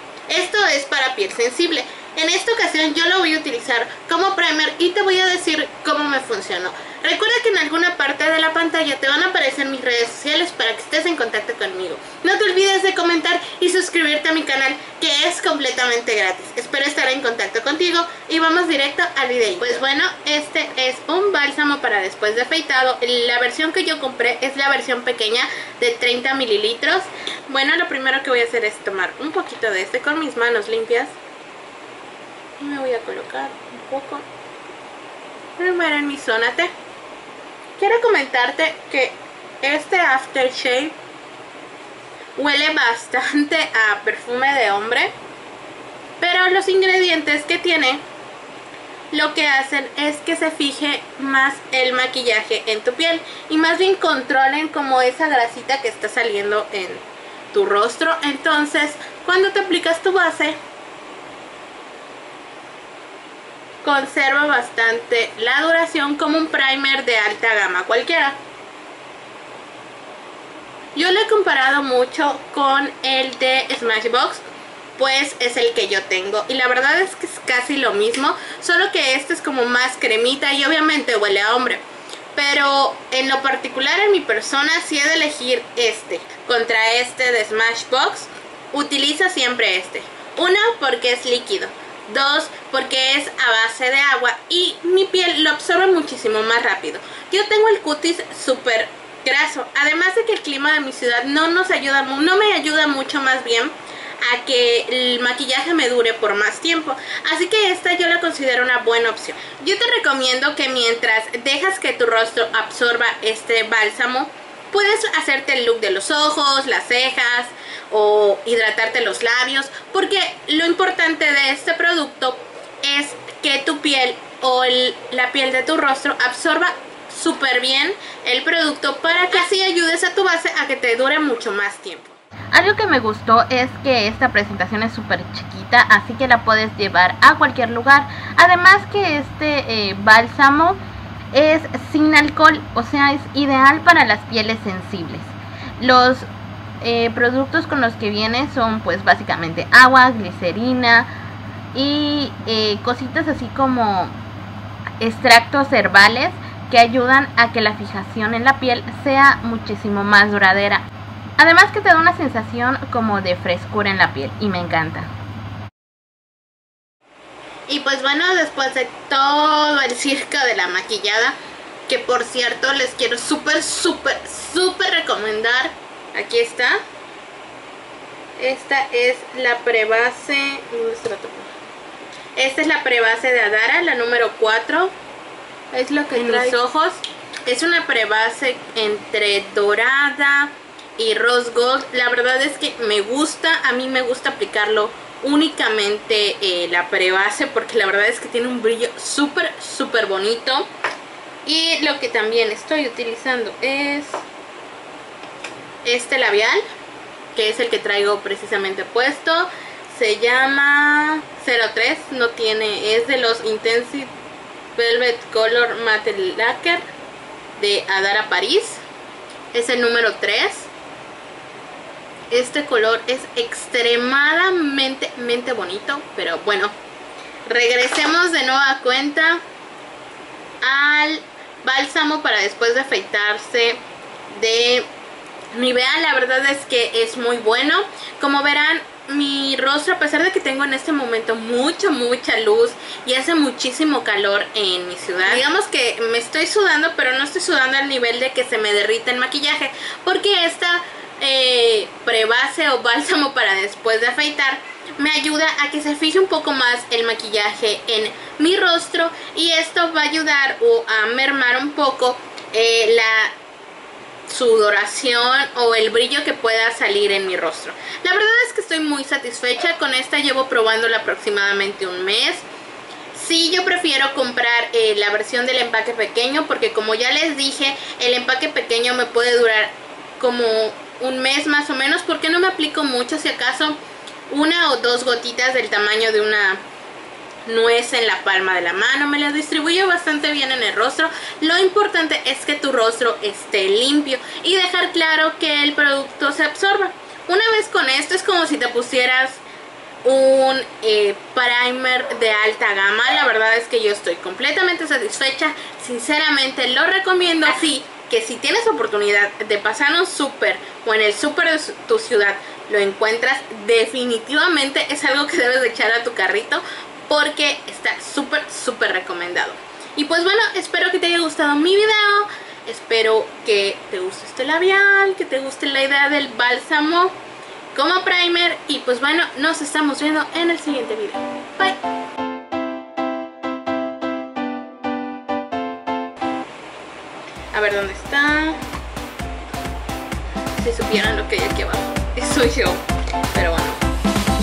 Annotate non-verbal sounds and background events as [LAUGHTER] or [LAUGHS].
Esto es para piel sensible. En esta ocasión yo lo voy a utilizar como primer y te voy a decir cómo me funcionó. Recuerda que en alguna parte de la pantalla te van a aparecer mis redes sociales para que estés en contacto conmigo. No te olvides de comentar y suscribirte a mi canal que es completamente gratis. Espero estar en contacto contigo y vamos directo al video. Pues bueno, este es un bálsamo para después de afeitado. La versión que yo compré es la versión pequeña de 30 mililitros. Bueno, lo primero que voy a hacer es tomar un poquito de este con mis manos limpias. Y me voy a colocar un poco primero en mi zona T quiero comentarte que este aftershave huele bastante a perfume de hombre pero los ingredientes que tiene lo que hacen es que se fije más el maquillaje en tu piel y más bien controlen como esa grasita que está saliendo en tu rostro. Entonces cuando te aplicas tu base conserva bastante la duración como un primer de alta gama cualquiera. Yo lo he comparado mucho con el de Smashbox, pues es el que yo tengo. Y la verdad es que es casi lo mismo, solo que este es como más cremita y obviamente huele a hombre. Pero en lo particular en mi persona, si he de elegir este contra este de Smashbox, utiliza siempre este. Uno, porque es líquido. Dos, porque es a base de agua y mi piel lo absorbe muchísimo más rápido. Yo tengo el cutis súper graso. Además de que el clima de mi ciudad no nos ayuda, no me ayuda mucho más bien a que el maquillaje me dure por más tiempo. Así que esta yo la considero una buena opción. Yo te recomiendo que mientras dejas que tu rostro absorba este bálsamo, puedes hacerte el look de los ojos, las cejas, o hidratarte los labios porque lo importante de este producto es que tu piel o la piel de tu rostro absorba súper bien el producto para que así ayudes a tu base a que te dure mucho más tiempo. Algo que me gustó es que esta presentación es súper chiquita, así que la puedes llevar a cualquier lugar. Además que este eh, bálsamo es sin alcohol, o sea, es ideal para las pieles sensibles. Los eh, productos con los que viene son pues básicamente agua, glicerina y eh, cositas así como extractos herbales que ayudan a que la fijación en la piel sea muchísimo más duradera. Además que te da una sensación como de frescura en la piel y me encanta. Y pues bueno, después de todo el circo de la maquillada, que por cierto les quiero súper, súper, súper recomendar Aquí está. Esta es la prebase. Esta es la prebase de Adara, la número 4. Es lo que en mis ojos. Es una prebase entre dorada y rose gold. La verdad es que me gusta. A mí me gusta aplicarlo únicamente eh, la prebase porque la verdad es que tiene un brillo súper, súper bonito. Y lo que también estoy utilizando es este labial, que es el que traigo precisamente puesto. Se llama 03, no tiene, es de los Intensive Velvet Color Matte Lacquer de Adara París. Es el número 3. Este color es extremadamente bonito, pero bueno, regresemos de nueva cuenta al bálsamo para después de afeitarse de mi vean la verdad es que es muy bueno. Como verán, mi rostro, a pesar de que tengo en este momento mucha, mucha luz y hace muchísimo calor en mi ciudad, digamos que me estoy sudando, pero no estoy sudando al nivel de que se me derrita el maquillaje, porque esta eh, prebase o bálsamo para después de afeitar me ayuda a que se fije un poco más el maquillaje en mi rostro y esto va a ayudar o a mermar un poco eh, la sudoración o el brillo que pueda salir en mi rostro. La verdad es que estoy muy satisfecha con esta, llevo probándola aproximadamente un mes. Sí, yo prefiero comprar eh, la versión del empaque pequeño porque como ya les dije, el empaque pequeño me puede durar como un mes más o menos porque no me aplico mucho, si acaso una o dos gotitas del tamaño de una no es en la palma de la mano, me la distribuyo bastante bien en el rostro. Lo importante es que tu rostro esté limpio y dejar claro que el producto se absorba. Una vez con esto es como si te pusieras un eh, primer de alta gama. La verdad es que yo estoy completamente satisfecha. Sinceramente lo recomiendo. Así que si tienes oportunidad de pasar un súper o en el súper de tu ciudad lo encuentras, definitivamente es algo que debes de echar a tu carrito porque está súper, súper recomendado. Y pues bueno, espero que te haya gustado mi video. Espero que te guste este labial, que te guste la idea del bálsamo como primer. Y pues bueno, nos estamos viendo en el siguiente video. Bye. A ver dónde está. Si supieran lo que hay aquí abajo. [LAUGHS] Soy yo. Pero bueno.